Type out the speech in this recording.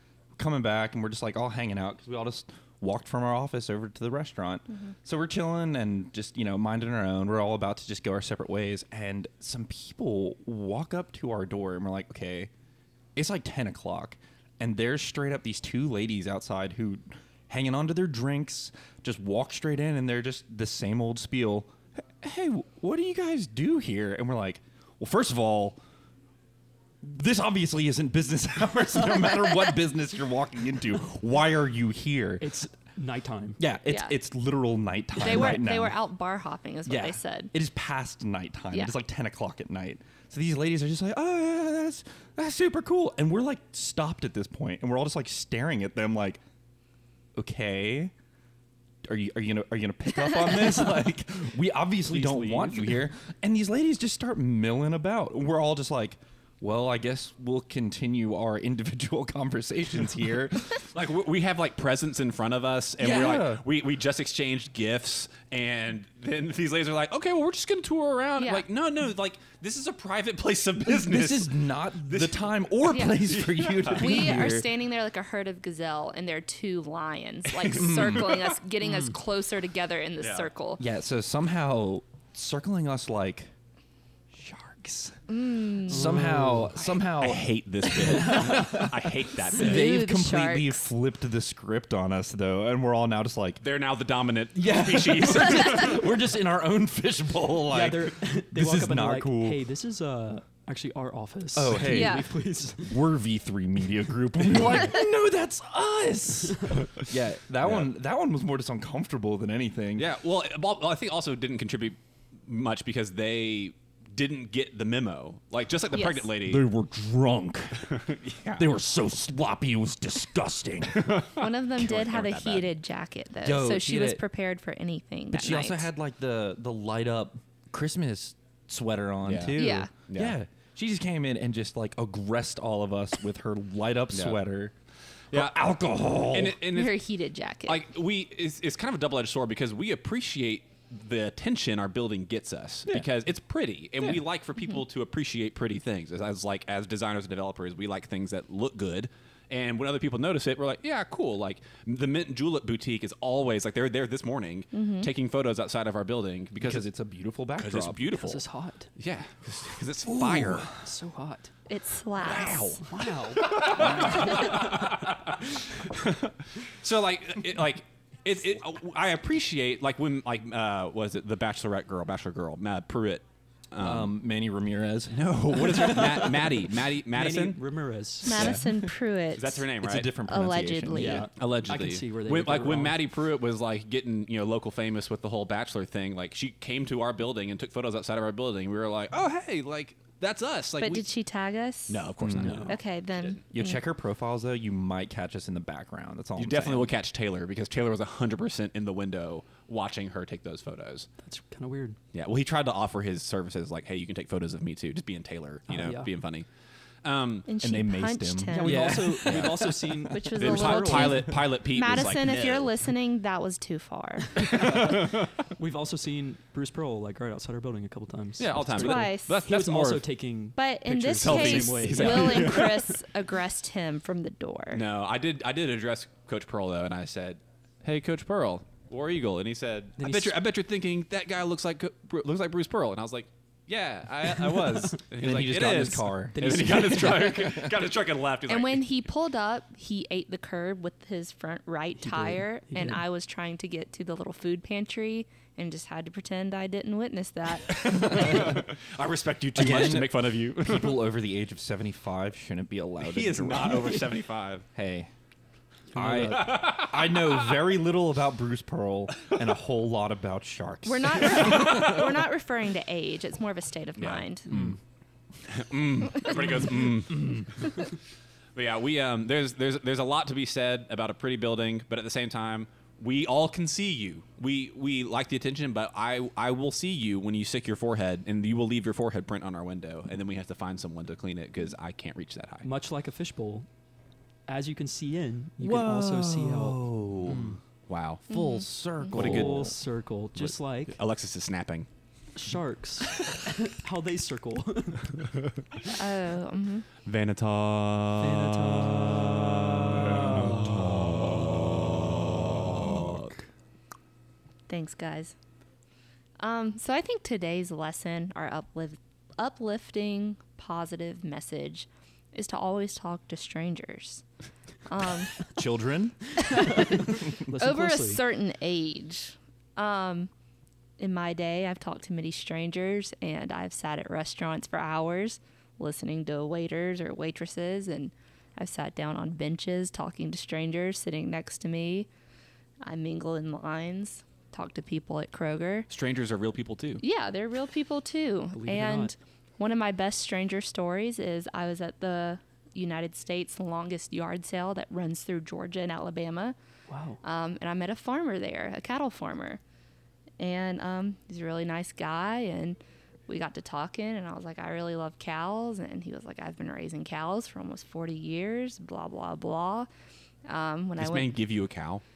Coming back and we're just like all hanging out because we all just walked from our office over to the restaurant. So we're chilling and just, you know, minding our own. We're all about to just go our separate ways. And some people walk up to our door and we're like, okay, it's like 10 o'clock and there's straight up these two ladies outside who hanging on to their drinks, just walk straight in, and they're just the same old spiel. Hey, what do you guys do here? And we're like, well, first of all, this obviously isn't business hours. No matter what business you're walking into, why are you here? It's nighttime. yeah, it's Yeah. it's literal nighttime They were right now. they were out bar hopping, is what Yeah. they said. It is past nighttime. Yeah. It's like 10 o'clock at night. So these ladies are just like, oh, yeah, that's, that's super cool. And we're like stopped at this point, and we're all just like staring at them, like, okay. Are you are you gonna are you gonna pick up on this? like we obviously Please don't leave. want you here. And these ladies just start milling about. We're all just like, well, I guess we'll continue our individual conversations here. Like we- we have like presents in front of us, and we're Yeah. like, we, we just exchanged gifts, and then these ladies are like, okay, well we're just gonna tour around. Yeah. Like no, no, like this is a private place of business. this is not the time or Yeah. place for you to be We here. are standing there like a herd of gazelle, and there are two lions, like circling us, getting us closer together in this Yeah. circle. Yeah, so somehow circling us like sharks. Somehow, somehow I hate this bit. I hate that bit. they've Smooth completely sharks. flipped the script on us though, and we're all now just like They're now the dominant Yeah. species. we're just in our own fishbowl. yeah, Like, they're, they this walk is up and not they're like, cool. "Hey, this is uh actually our office. Oh, Can hey. you Yeah. leave, please." we're V3 Media Group. And we're like, no, that's us. yeah, that one, that one was more just uncomfortable than anything. Yeah, well, it- well, I think also didn't contribute much because they didn't get the memo. Like just like the Yes. pregnant lady. They were drunk. They were so sloppy. It was disgusting. One of them did have they a were that bad. heated jacket, though, Yo, so she heat was it. prepared for anything. But that she also night. had like the the light up Christmas sweater on Yeah. too. Yeah. Yeah. yeah. She just came in and just like aggressed all of us with her light up Yeah. sweater. Yeah. Her alcohol. and it, and her it's, heated jacket. like we, it's, it's kind of a double edged sword because we appreciate the attention our building gets us Yeah. because it's pretty and we Yeah. like for people to appreciate pretty things as, as like as designers and developers we like things that look good and when other people notice it we're like yeah cool like the mint julep boutique is always like they're there this morning taking photos outside of our building Mm-hmm. because, because it's it's a beautiful because backdrop. it's beautiful This is hot. yeah because it's fire It's so hot. it slaps. Wow. So like, it, like, it, it, I appreciate like when like uh, was it the Bachelorette girl, Bachelor girl, Mad Pruitt? Um, Manny Ramirez. No, what is her? Ma- Maddie, Maddie, Madison. Manny Ramirez. Madison Pruitt. That's her name, right? It's a different pronunciation. Allegedly. Yeah. Allegedly, I can see where they when, would go like when wrong. Maddie Pruitt was like getting you know local famous with the whole Bachelor thing. Like she came to our building and took photos outside of our building. We were like, oh hey, like that's us. Like, But we- did she tag us? No, of course not. Okay, then. You check her profiles though. You might catch us in the background. That's all. You I'm definitely saying. will catch Taylor because Taylor was hundred percent in the window watching her take those photos. That's kind of weird. Yeah, well, he tried to offer his services like, "Hey, you can take photos of me too, just being Taylor, you Oh, know, yeah. being funny." Um, And she they maced punched him. him. Yeah, Yeah, we've Yeah. also we've also seen Which was a then little Pi- too- pilot, pilot Pete was like, Madison, if "No." you're listening, that was too far. we've also seen Bruce Pearl like right outside our building a couple times. yeah, all the time. But Twice. That's, He that's was more also of- taking. But in this pictures the case, same way. Will and Chris aggressed him from the door. no. I did, I did address Coach Pearl though, and I said, "Hey, Coach Pearl, War Eagle," and he said, Then "I he bet s- you, I bet you're thinking that guy looks like Co- Bru- looks like Bruce Pearl," and I was like, "Yeah, I, I was." And, And then like, he just "It got in his is." car. And then he got in his truck, got in his truck and left. He's And like, when he pulled up, he ate the curb with his front right tire, He and did. I was trying to get to the little food pantry and just had to pretend I didn't witness that. "I respect you too Again- much to make fun of you." People over the age of 75 shouldn't be allowed. he in is your not over seventy-five. Hey, I I know very little about Bruce Pearl and a whole lot about sharks. We're not we're not referring to age; it's more of a state of Yeah. mind. Mm. Everybody goes, mm. but yeah, we um, there's there's there's a lot to be said about a pretty building, but at the same time, we all can see you. We we like the attention, but I I will see you when you sick your forehead, and you will leave your forehead print on our window, and then we have to find someone to clean it because I can't reach that high. much like a fishbowl, as you can see in, you can also see out. Whoa. Mm. Wow, Full circle. What a good- Full circle, just like Alexis is snapping. sharks, how they circle. Oh, mhm. Uh, Vanitas. uh, thanks, guys. Um, so I think today's lesson, our uplift, uplifting, positive message, is to always talk to strangers. Um, Children, Listen over a closely. certain age. Um, in my day, I've talked to many strangers and I've sat at restaurants for hours listening to waiters or waitresses. And I've sat down on benches talking to strangers sitting next to me. I mingle in lines, talk to people at Kroger. Strangers are real people too. Yeah, they're real people too. Believe it or and not. one of my best stranger stories is I was at the United States' longest yard sale that runs through Georgia and Alabama. wow. Um, and I met a farmer there, a cattle farmer. And um, he's a really nice guy. And we got to talking, and I was like, I really love cows. And he was like, I've been raising cows for almost 40 years, blah, blah, blah. Um, when This I man went, give you a cow.